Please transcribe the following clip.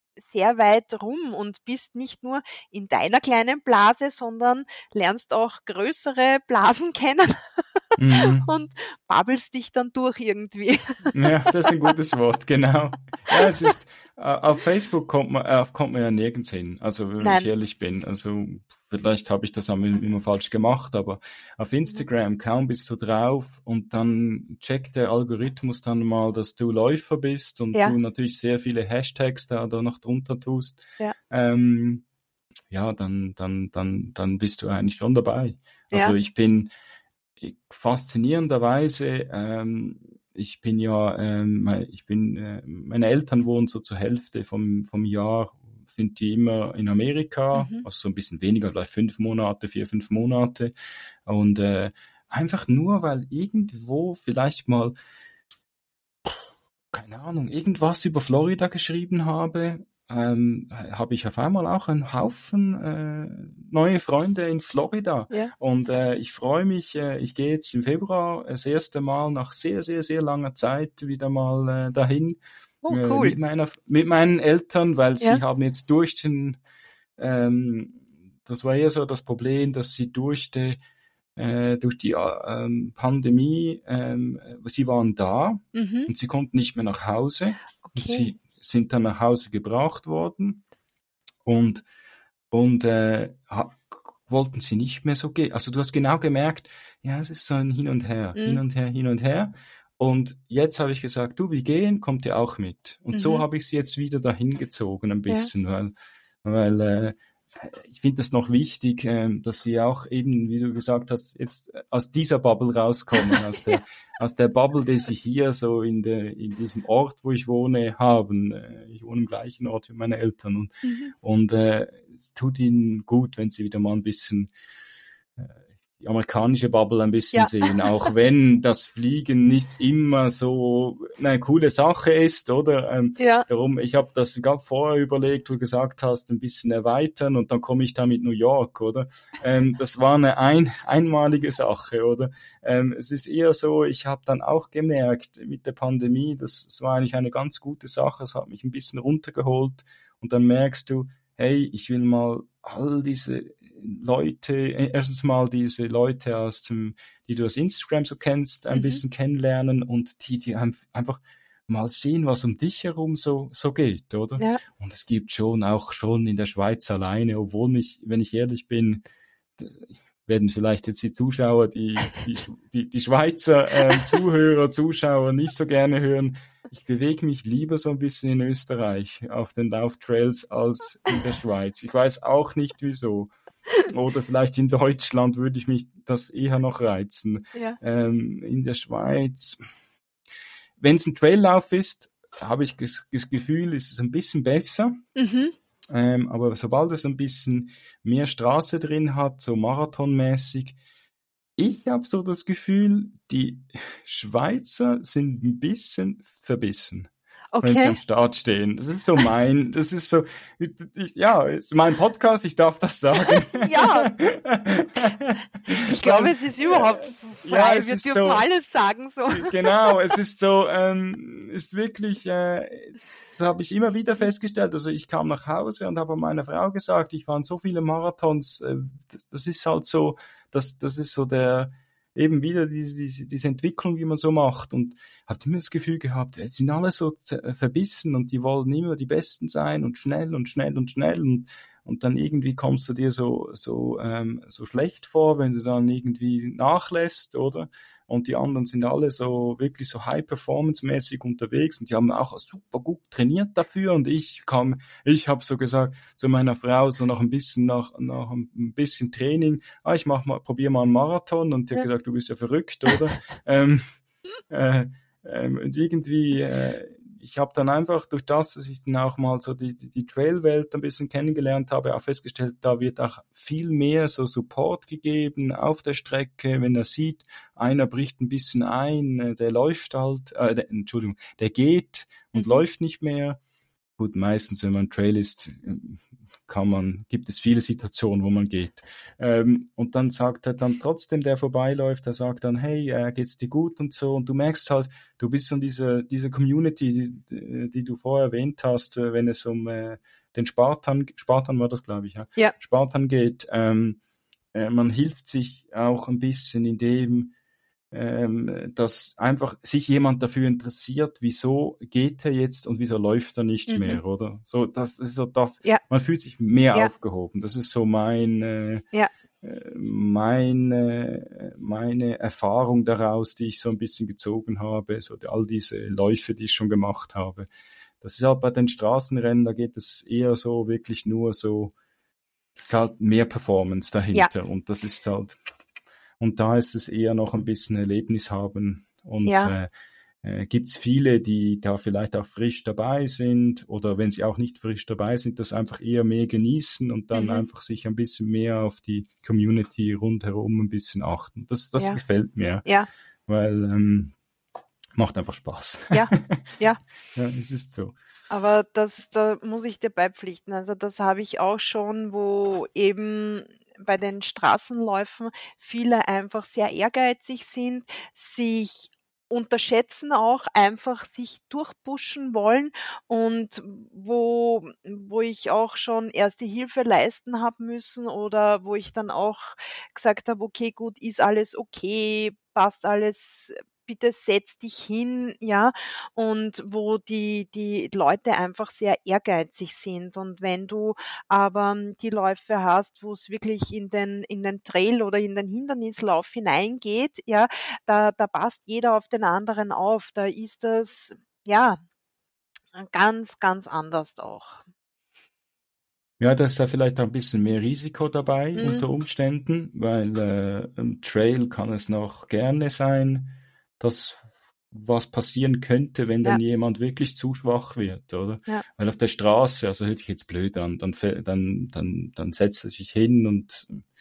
sehr weit rum und bist nicht nur in deiner kleinen Blase, sondern lernst auch größere Blasen kennen Mhm. und babbelst dich dann durch irgendwie. Ja, das ist ein gutes Wort, genau. Ja, es ist, äh, auf Facebook kommt man, äh, kommt man ja nirgends hin, also wenn ich Nein. ehrlich bin. Also vielleicht habe ich das immer falsch gemacht, aber auf. Instagram kaum bist du drauf und dann checkt der Algorithmus dann mal, dass du Läufer bist und Ja, du natürlich sehr viele Hashtags da, da noch drunter tust. ja, Ähm, ja, dann, dann, dann, dann bist du eigentlich schon dabei. Also ja. ich bin ich- faszinierenderweise, ähm, ich bin ja, ähm, ich bin, äh, meine Eltern wohnen so zur Hälfte vom, vom Jahr, sind die immer in Amerika, Mhm. also so ein bisschen weniger, vielleicht fünf Monate, vier, fünf Monate. Und äh, einfach nur, weil irgendwo vielleicht mal, keine Ahnung, irgendwas über Florida geschrieben habe, ähm, habe ich auf einmal auch einen Haufen äh, neue Freunde in Florida. Ja. Und äh, ich freue mich, äh, ich gehe jetzt im Februar das erste Mal nach sehr, sehr, sehr langer Zeit wieder mal äh, dahin Oh, äh, cool. mit meiner, mit meinen Eltern, weil Ja. sie haben jetzt durch den, ähm, das war eher so das Problem, dass sie durch die äh, durch die ähm, Pandemie, ähm, sie waren da Mhm. und sie konnten nicht mehr nach Hause und Okay. sie sind dann nach Hause gebracht worden und, und äh, wollten sie nicht mehr so gehen. Also du hast genau gemerkt, ja, es ist so ein Hin und Her, Mhm. hin und her, hin und her. Und jetzt habe ich gesagt, du, wir gehen, kommt ihr auch mit. Und so Mhm. habe ich sie jetzt wieder dahin gezogen ein Ja. bisschen, weil, weil äh, ich finde es noch wichtig, ähm, dass sie auch eben, wie du gesagt hast, jetzt aus dieser Bubble rauskommen, aus der, aus der Bubble, die sie hier so in, der, in diesem Ort, wo ich wohne, haben. Äh, Ich wohne im gleichen Ort wie meine Eltern und, Mhm. und äh, es tut ihnen gut, wenn sie wieder mal ein bisschen äh, die amerikanische Bubble ein bisschen Ja. sehen, auch wenn das Fliegen nicht immer so eine coole Sache ist, oder? Ähm, Ja. Darum, ich habe das gerade vorher überlegt, wo du gesagt hast, ein bisschen erweitern und dann komme ich da mit New York, oder? Ähm, das war eine ein, einmalige Sache, oder? Ähm, es ist eher so, ich habe dann auch gemerkt mit der Pandemie, das, das war eigentlich eine ganz gute Sache, es hat mich ein bisschen runtergeholt und dann merkst du, hey, ich will mal all diese Leute, äh, erstens mal diese Leute aus dem, die du aus Instagram so kennst, ein Mhm. bisschen kennenlernen und die, die ein- einfach mal sehen, was um dich herum so, so geht, oder? Ja. Und es gibt schon auch schon in der Schweiz alleine, obwohl mich, wenn ich ehrlich bin, werden vielleicht jetzt die Zuschauer, die, die, die, die Schweizer äh, Zuhörer, Zuschauer nicht so gerne hören. Ich bewege mich lieber so ein bisschen in Österreich auf den Lauftrails als in der Schweiz. Ich weiß auch nicht wieso. Oder vielleicht in Deutschland würde ich mich das eher noch reizen. Ja. Ähm, in der Schweiz, wenn es ein Traillauf ist, habe ich das, Gefühl, ist es ein bisschen besser. Mhm. Ähm, aber sobald es ein bisschen mehr Straße drin hat, so marathonmäßig, ich habe so das Gefühl, die Schweizer sind ein bisschen verbissen, wenn sie am Okay. Start stehen. Das ist so mein, das ist so, ich, ja, ist mein Podcast, ich darf das sagen. Ja. Ich glaube, es ist überhaupt frei. ja, es Wir ist dürfen so, alles sagen so. genau, es ist so, ähm, ist wirklich, äh, das habe ich immer wieder festgestellt. Also ich kam nach Hause und habe meiner Frau gesagt, ich war in so viele Marathons. Äh, das, das ist halt so, das, das ist so der eben wieder diese, diese, diese Entwicklung, die man so macht. Und habe immer das Gefühl gehabt, jetzt sind alle so äh, verbissen und die wollen immer die Besten sein und schnell und schnell und schnell und und dann irgendwie kommst du dir so so ähm, so schlecht vor, wenn du dann irgendwie nachlässt, oder? Und die anderen sind alle so wirklich so high-performance-mäßig unterwegs und die haben auch super gut trainiert dafür. Und ich kam, ich habe so gesagt zu meiner Frau so noch ein bisschen nach, nach ein bisschen Training, ah, ich mach mal, probier mal einen Marathon und die hat gesagt, du bist ja verrückt, oder? ähm, äh, ähm, und irgendwie, äh, ich habe dann einfach durch das, dass ich dann auch mal so die, die, die Trailwelt ein bisschen kennengelernt habe, auch festgestellt, da wird auch viel mehr so Support gegeben auf der Strecke, wenn er sieht, einer bricht ein bisschen ein, äh, der läuft halt, äh, der, Entschuldigung, der geht und Mhm. läuft nicht mehr. Gut, meistens, wenn man Trail ist, kann man, gibt es viele Situationen, wo man geht. Ähm, und dann sagt er dann trotzdem, der vorbeiläuft, er sagt dann, hey, äh, geht's dir gut und so. Und du merkst halt, du bist in dieser, dieser Community, die, die du vorher erwähnt hast, äh, wenn es um äh, den Spartan, Spartan war das, glaube ich, ja. Ja. Spartan geht, ähm, äh, man hilft sich auch ein bisschen, indem ähm, dass einfach sich jemand dafür interessiert, wieso geht er jetzt und wieso läuft er nicht Mhm. mehr, oder? So, das ist so das, Ja. man fühlt sich mehr Ja. aufgehoben. Das ist so mein, äh, Ja. meine, meine Erfahrung daraus, die ich so ein bisschen gezogen habe, so all diese Läufe, die ich schon gemacht habe. Das ist halt bei den Straßenrennen, da geht es eher so wirklich nur so, es ist halt mehr Performance dahinter und das ist halt, und da ist es eher noch ein bisschen Erlebnis haben und Ja. äh, äh, gibt es viele, die da vielleicht auch frisch dabei sind oder wenn sie auch nicht frisch dabei sind, das einfach eher mehr genießen und dann Mhm. einfach sich ein bisschen mehr auf die Community rundherum ein bisschen achten. Das, das Ja. gefällt mir, Ja, weil ähm, macht einfach Spaß. Ja, ja. ja, es ist so. aber das, da muss ich dir beipflichten. Also das habe ich auch schon, wo eben bei den Straßenläufen viele einfach sehr ehrgeizig sind, sich unterschätzen auch einfach sich durchpushen wollen und wo, wo ich auch schon erste Hilfe leisten habe müssen oder wo ich dann auch gesagt habe, okay, gut, ist alles okay, passt alles, bitte setz dich hin, ja, und wo die, die Leute einfach sehr ehrgeizig sind. Und wenn du aber die Läufe hast, wo es wirklich in den, in den Trail oder in den Hindernislauf hineingeht, ja, da, da passt jeder auf den anderen auf. Da ist das, ja, ganz, ganz anders auch. Ja, da ist da vielleicht auch ein bisschen mehr Risiko dabei mhm. unter Umständen, weil äh, im Trail kann es noch gerne sein, dass was passieren könnte, wenn ja. dann jemand wirklich zu schwach wird, oder? Ja. Weil auf der Straße, also hört sich jetzt blöd an, dann, dann, dann, dann setzt er sich hin und